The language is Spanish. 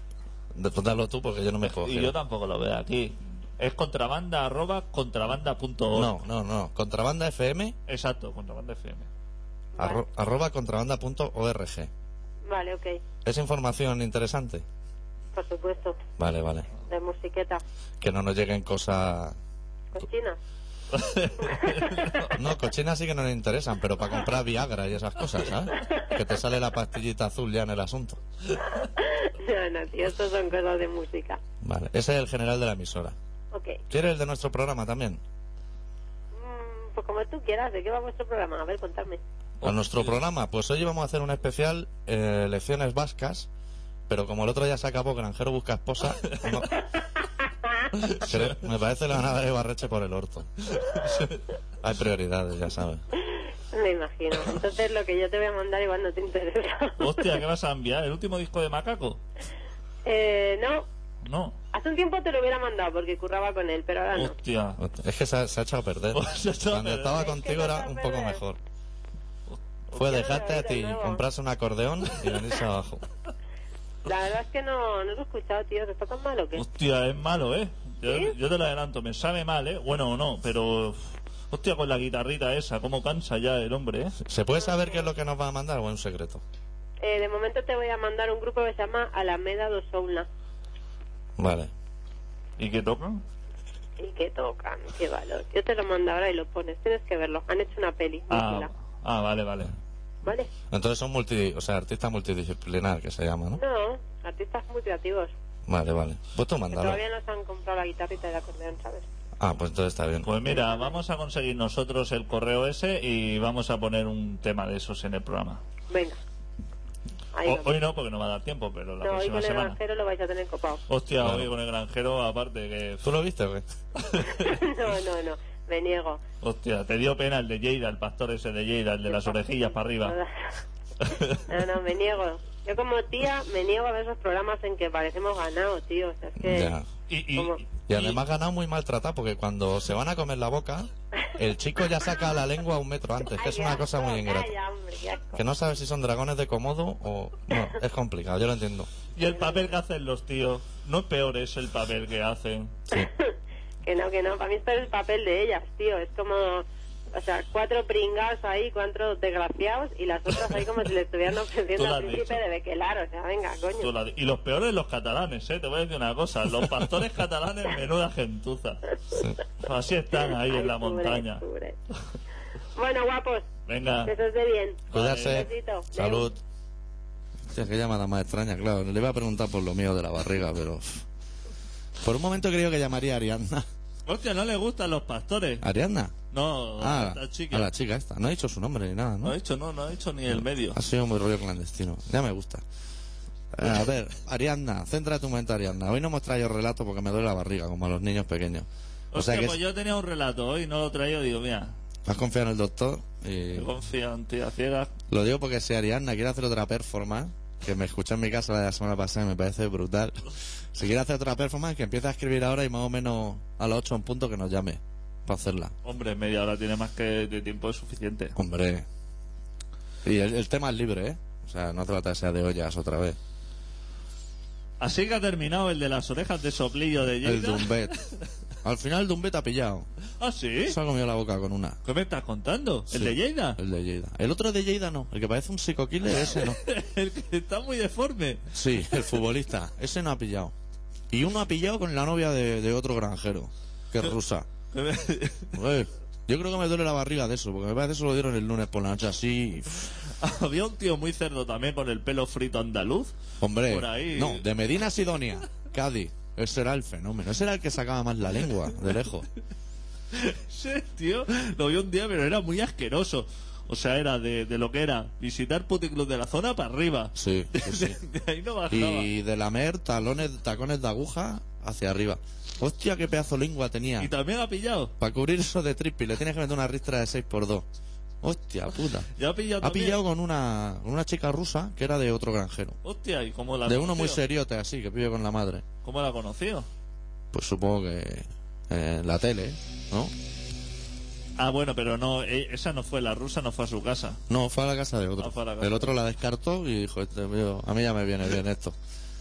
Respóndalo tú porque yo no me puedo. Y yo tampoco lo veo aquí. Es contrabanda arroba contrabanda.org. No, no, no. Contrabanda FM Exacto, contrabanda FM. arro- arroba contrabanda.org. Vale, ok. ¿Es información interesante? Por supuesto. Vale, vale. De musiqueta. Que no nos lleguen cosas... Cochina. No, cochinas sí que no nos interesan, pero para comprar Viagra y esas cosas, ¿sabes? Que te sale la pastillita azul ya en el asunto. No, no, tío, esto son cosas de música. Vale, ese es el general de la emisora. Ok. ¿Quieres el de nuestro programa también? Mm, pues como tú quieras, ¿de qué va vuestro programa? A ver, contadme. A nuestro programa, pues hoy vamos a hacer un especial eh, Elecciones Vascas, pero como el otro ya se acabó, Granjero Busca Esposa, no- Creo- me parece la nada de Barreche por el orto. Hay prioridades, ya sabes. Me imagino. Entonces lo que yo te voy a mandar igual no te interesa. Hostia, ¿qué vas a enviar? ¿El último disco de Macaco? eh, no. No. Hace un tiempo te lo hubiera mandado porque curraba con él, pero ahora no. Hostia. Es que se ha, se ha echado a perder. Pues Se ha echado a Cuando perder. estaba Es que contigo se ha era echado un a poco perder. mejor. Fue dejarte a ti, nuevo. comprarse un acordeón y venirse abajo. La verdad es que no, no lo he escuchado, tío. ¿Está tan malo que? Hostia, es malo, ¿eh? Yo, ¿Sí? yo te lo adelanto, me sabe mal, ¿eh? Bueno o no, pero... Hostia, con la guitarrita esa, cómo cansa ya el hombre, ¿eh? ¿Se puede saber qué es lo que nos va a mandar o es un secreto? Eh, de momento te voy a mandar un grupo que se llama Alameda dos Soula. Vale. ¿Y qué toca? Y que tocan, qué valor. Yo te lo mando ahora y lo pones. Tienes que verlo. Han hecho una peli. Ah, mísela. ah, vale, vale. ¿Vale? Entonces son multi, o sea, artista multidisciplinar que se llama, ¿no? No, artistas muy creativos. Vale, vale. Pues tú Que mándalo. todavía no se han comprado la guitarrita y el acordeón, ¿sabes? Ah, pues entonces está bien. Pues mira, vamos a conseguir nosotros el correo ese y vamos a poner un tema de esos en el programa. Venga. Ahí O- lo- hoy no, porque no va a dar tiempo, pero la no, hoy próxima con el semana. granjero lo vais a tener copado. Hostia, Claro. hoy con el granjero, aparte que. ¿Tú lo viste, güey? no, no, no. Me niego. Hostia, te dio pena el de Lleida, el pastor ese de Lleida, el de las orejillas para arriba. No, no, me niego. Yo como tía me niego a ver esos programas en que parecemos ganados, tío. O sea, es que... Ya. Y, y, ¿Cómo? Y además ganado muy maltratado porque cuando se van a comer la boca, el chico ya saca la lengua un metro antes, que es Ay, una qué cosa asco, muy ingrata. calla, hombre, qué asco. Que no sabes si son dragones de Komodo o... No, es complicado, yo lo entiendo. y el papel que hacen los tíos, no es peor eso el papel que hacen. Sí. Que no, que no. Para mí esto es el papel de ellas, tío. Es como... O sea, cuatro pringados ahí, cuatro desgraciados y las otras ahí como si le estuvieran Tú lo ofreciendo al has príncipe dicho. de Bequelar. O sea, venga, Tú coño. la- Y los peores los catalanes, ¿eh? Te voy a decir una cosa. Los pastores catalanes, menuda gentuza. Así están ahí Ay, en la pobre, montaña. Ah. pobre. Bueno, guapos, Venga. que se os dé bien. Cuidarse. Besito. Salud. Hostia, qué llamada más extraña, claro. Le iba a preguntar por lo mío de la barriga, pero... Por un momento creo que llamaría a Ariadna. Hostia, no le gustan los pastores. ¿Ariadna? No, Ah, esta chica. a la chica esta. No ha dicho su nombre ni nada, No ¿no? ha hecho, no, no ha hecho ni el medio. Ha sido muy rollo clandestino. Ya me gusta. Eh, A ver, Ariadna, centra tu mente, Ariadna. Hoy no hemos traído relato porque me duele la barriga, como a los niños pequeños. O Hostia, sea que pues yo tenía un relato hoy, no lo traía, digo, mira, has confiado en el doctor y... yo confío en tía ciega. Lo digo porque si Ariadna quiere hacer otra performance, que me escuchó en mi casa la de la semana pasada y me parece brutal. Si quiere hacer otra performance, que empiece a escribir ahora y más o menos a las 8 en punto que nos llame para hacerla. Hombre, media hora tiene más que de tiempo es suficiente. Hombre. Y el, el tema es libre, ¿eh? O sea, no trata de ser de ollas otra vez. Así que ha terminado el de las orejas de soplillo de El Lleida. Dumbet. Al final el Dumbet ha pillado. Ah, sí. Se ha comido la boca con una. ¿Qué me estás contando? ¿El Sí. de Lleida? El de Lleida. El otro de Lleida no. El que parece un psicoquile, ese no. el que está muy deforme. Sí, el futbolista. Ese no ha pillado. Y uno ha pillado con la novia de, de otro granjero, que es rusa. Que me- Eh, yo creo que me duele la barriga de eso, porque me parece que se lo dieron el lunes por la noche así. pff, Había un tío muy cerdo también con el pelo frito andaluz. Hombre, Por ahí. no, de Medina a Sidonia, Cádiz. Ese era el fenómeno, ese era el que sacaba más la lengua, de lejos. Sí, tío, lo vi un día, pero era muy asqueroso. O sea, era de, de lo que era visitar puticlub de la zona para arriba. Sí, sí, sí. De ahí no bajaba. Y, Y de lamer talones, tacones de aguja hacia arriba. Hostia, qué pedazo de lengua tenía. también ha pillado. Para cubrir eso de tripi le tienes que meter una ristra de 6x2. Hostia puta. Ya ha pillado Ha también. pillado con una, con una chica rusa que era de otro granjero. Hostia, y cómo la ha De uno muy conocido? seriote así, que vive con la madre. ¿Cómo la ha conocido? Pues supongo que eh, en la tele, ¿no? Ah, bueno, pero no, eh, esa no fue, la rusa no fue a su casa. No, fue a la casa de otro. Ah, fue a la casa. El otro la descartó y dijo, este mío, a mí ya me viene bien esto.